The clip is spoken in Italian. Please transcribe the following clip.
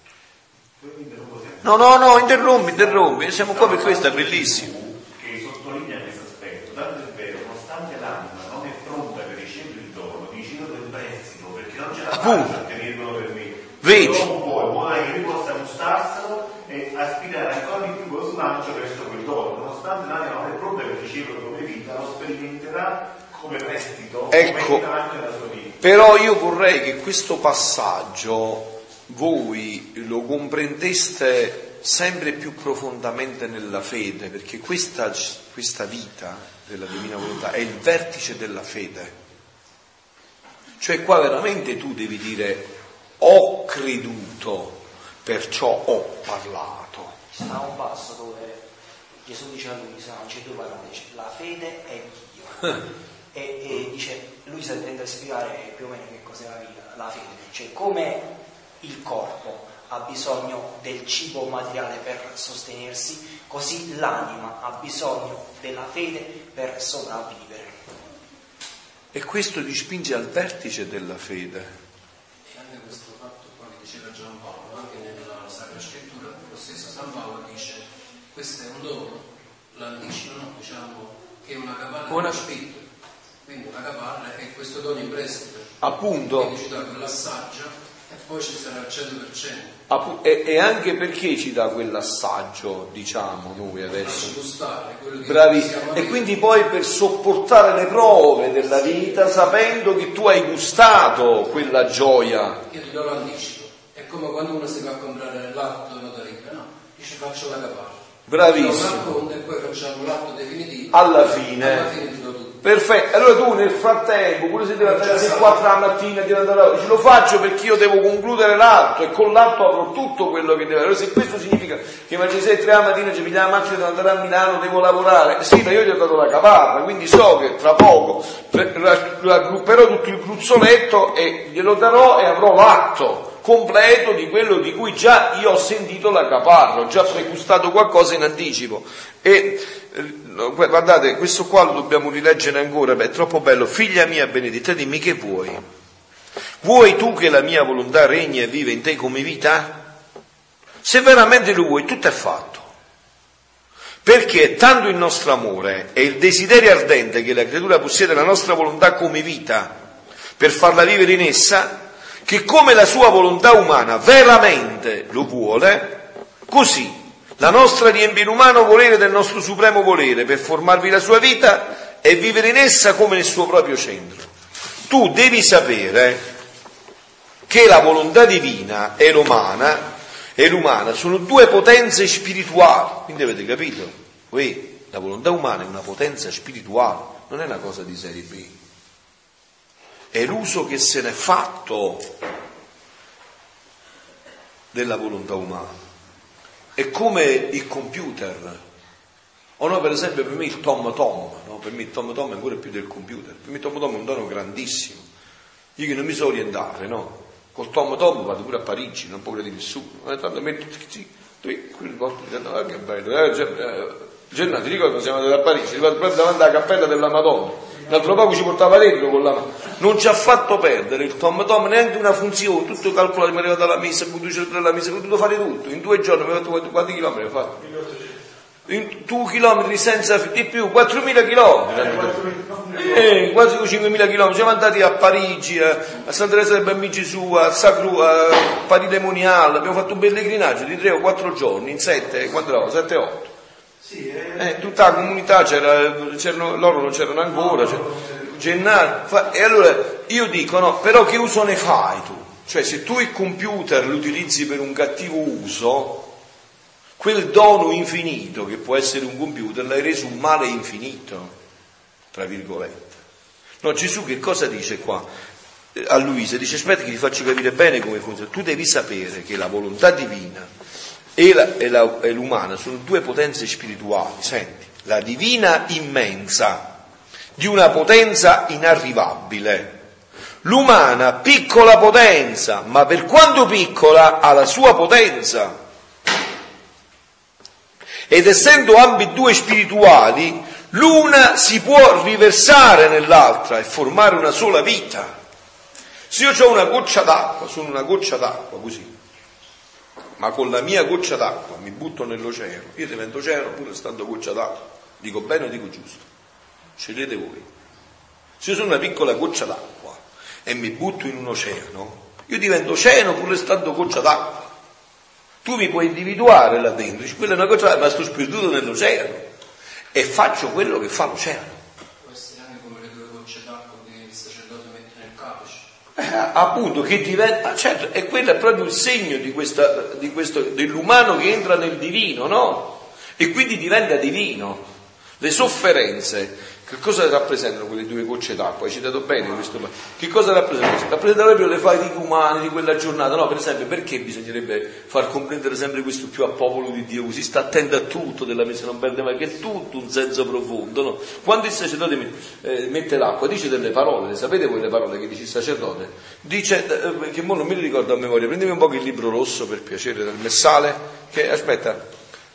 No, no, no, interrompi, interrompi, siamo qua per questo, è bellissimo. che sottolinea questo aspetto. Tanto è vero, nonostante l'anima non è pronta per ricevere il dono, vicino del prestito, Appunto. per me. Vedi? Non in modo che possa gustarselo e aspirare ancora di più, così slancio verso quel dono, nonostante l'anima è pronta per ricevere come vita, lo sperimenterà come prestito, Ecco. come anche nella sua vita. Però io vorrei che questo passaggio voi lo comprendeste sempre più profondamente nella fede, perché questa, questa vita della divina volontà è il vertice della fede. Cioè qua veramente tu devi dire ho creduto, perciò ho parlato. Ci sta un passo dove Gesù dice a Luisa, non c'è due parole, dice la fede è Dio. e, e dice, Luisa tende a spiegare più o meno che cos'è la vita, la fede, cioè come il corpo ha bisogno del cibo materiale per sostenersi, così l'anima ha bisogno della fede per sopravvivere. E questo ti spinge al vertice della fede. E anche questo fatto qua che diceva Giampaolo, anche nella Sacra Scrittura, lo stesso San Paolo dice, questo è un dono, l'anticipo, no? diciamo, che è una capanna Una- dello spirito. Quindi una capanna è questo dono in prestito. Appunto. Quindi ci dà quell'assaggio e poi ci sarà il 100%. Appu- E, e anche perché ci dà quell'assaggio, diciamo noi adesso. Bravi. E quindi poi per sopportare le prove della vita, sapendo che tu hai gustato quella gioia. Io ti do l'anticipo. È come quando uno si va a comprare l'atto notarile, no? Dice faccio la capanna. Bravissimo. E poi facciamo l'atto definitivo. Alla fine. Alla fine ti do tutto. Perfetto, allora tu nel frattempo, pure se devi andare alle 4 la mattina, devi andare a dici, lo faccio perché io devo concludere l'atto e con l'atto avrò tutto quello che avere. Allora se questo significa che ma ci sei 3 la mattina, ci piglia la macchina, devo andare a Milano, devo lavorare, sì, ma io ti ho dato la caparra, quindi so che tra poco raggrupperò tutto il gruzzoletto e glielo darò e avrò l'atto completo di quello di cui già io ho sentito la caparra, ho già pregustato qualcosa in anticipo. E eh, guardate, questo qua lo dobbiamo rileggere ancora, beh, è troppo bello. Figlia mia benedetta, dimmi che vuoi? Vuoi tu che la mia volontà regni e vive in te come vita? Se veramente lo vuoi, tutto è fatto. Perché tanto il nostro amore e il desiderio ardente che la creatura possiede la nostra volontà come vita per farla vivere in essa, che come la sua volontà umana veramente lo vuole, così la nostra riempie l'umano volere del nostro supremo volere per formarvi la sua vita e vivere in essa come nel suo proprio centro. Tu devi sapere che la volontà divina e l'umana, e l'umana sono due potenze spirituali, quindi avete capito? Uè, la volontà umana è una potenza spirituale, non è una cosa di serie B, è l'uso che se n'è fatto della volontà umana. È come il computer. O no, per esempio, per me il Tom Tom, no? per me il Tom Tom è ancora più del computer, per me il Tom Tom è un dono grandissimo. Io che non mi so orientare, no? Col Tom Tom vado pure a Parigi, non paura di nessuno. Eh, tanto metto qui porto dicendo, ah che bello, eh, eh, Gennaro, ti ricordo siamo andati a Parigi, arrivato proprio davanti alla cappella della Madonna. L'altro poco ci portava dentro con la mano. Non ci ha fatto perdere il Tom Tom neanche una funzione, tutto calcolato, mi è arrivato alla messa, poi due alla messa, ho potuto fare tutto. In due giorni mi ho fatto quanti, chilometri ho fatto? In due chilometri senza di più, 4.000 chilometri. Eh, quasi 5.000 chilometri. Siamo andati a Parigi, a, a Santa Teresa del Bambino Gesù, a Sacru, a Paride Monial. Abbiamo fatto un pellegrinaggio di 3 o 4 giorni, in 7, quando eravamo? 7 8. Sì, eh, tutta la comunità c'era, c'erano, loro non c'erano ancora, c'era- Gennaro, fa- e allora io dico no, però che uso ne fai tu? Cioè se tu il computer lo utilizzi per un cattivo uso, quel dono infinito che può essere un computer l'hai reso un male infinito, tra virgolette. No, Gesù che cosa dice qua? Eh, A Luisa dice aspetta che ti faccio capire bene come funziona. Tu devi sapere che la volontà divina e, l'umana sono due potenze spirituali, senti, la divina immensa di una potenza inarrivabile, l'umana piccola potenza, ma per quanto piccola ha la sua potenza. Ed essendo ambedue spirituali, l'una si può riversare nell'altra e formare una sola vita. Se io ho una goccia d'acqua, sono una goccia d'acqua così, ma con la mia goccia d'acqua mi butto nell'oceano, io divento oceano pure stando goccia d'acqua. Dico bene o dico giusto? Scegliete voi. Se io sono una piccola goccia d'acqua e mi butto in un oceano, io divento oceano pure stando goccia d'acqua. Tu mi puoi individuare là dentro, dici, quella è una cosa, ma sto sperduto nell'oceano e faccio quello che fa l'oceano. Può essere anche come le due gocce d'acqua che il sacerdote mette nel capoce. Eh, appunto, che diventa, certo, e quello è proprio il segno di questa, di questo, dell'umano che entra nel divino, no? E quindi diventa divino. Le sofferenze che cosa rappresentano quelle due gocce d'acqua? Hai citato bene questo. Che cosa rappresentano? Rappresentano proprio le fatiche umane di quella giornata. No, per esempio, perché bisognerebbe far comprendere sempre questo più a popolo di Dio? Così sta attento a tutto della messa, non perde mai, che è tutto un senso profondo. No? Quando il sacerdote eh, mette l'acqua, dice delle parole, sapete voi le parole che dice il sacerdote? Dice, eh, che mo non le ricordo a memoria, prendimi un po' il libro rosso per piacere, del messale, che aspetta.